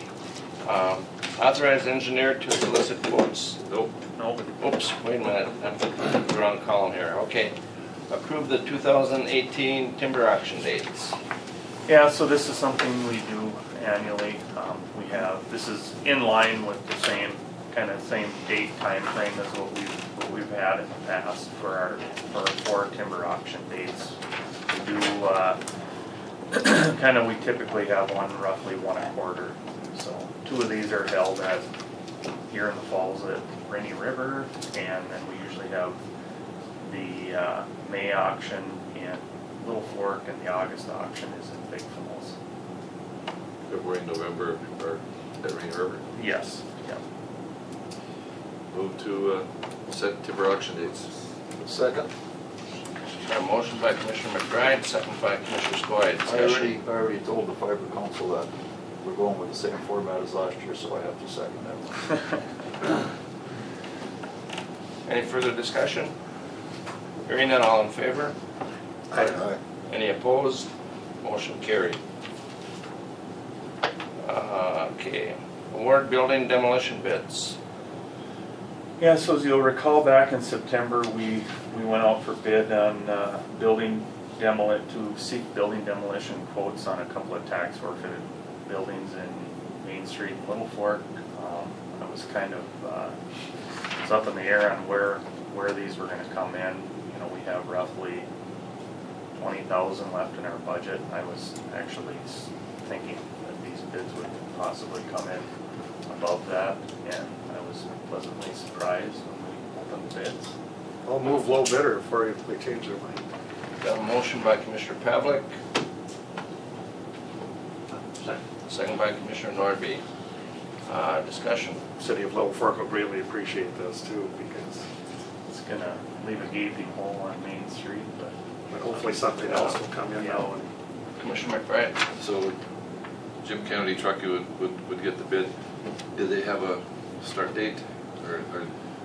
Um, Authorize engineer to solicit quotes. Nope. Nope. Oops, wait a minute, I'm in the wrong column here, okay. Approve the 2018 timber auction dates. Yeah, so this is something we do annually. Um, we have, this is in line with the same, kind of same date time frame as what we've, what we've had in the past for our, for our four timber auction dates. We do, uh, kind of, we typically have one roughly one a quarter. So two of these are held at, here in the falls at Rainy River, and then we usually have the uh, May auction in Little Fork and the August auction is in Big Falls. February, November, or at Rainy River. Yes. Yep. Move to, uh, set timber auction dates. Second, A motion by Commissioner McBride, second by Commissioner Skoye. I Discussion. already, I already told the fiber council that we're going with the same format as last year, so I have to second that one. Any further discussion? Hearing none, all in favor? Aye. Any opposed? Motion carried. Uh, Okay, award building demolition bids. Yeah, so as you'll recall, back in September, we, we went out for bid on uh, building demoli, to seek building demolition quotes on a couple of tax forfeited buildings in Main Street and Little Fork. Um, I was kind of, uh, it's up in the air on where, where these were gonna come in. You know, we have roughly twenty thousand left in our budget. I was actually s- thinking that these bids would possibly come in above that, and I was pleasantly surprised when we opened the bids. I'll move low bidder before we change their mind. Got a motion by Commissioner Pavlik, Second. second by Commissioner Norby. Uh, Discussion. City of Level Fork will greatly appreciate this too, because, It's gonna leave a gaping hole on Main Street, but but hopefully something else will come in now. and- Commissioner McBride? So Jim Kennedy Truckee would, would, would get the bid. Did they have a start date or, or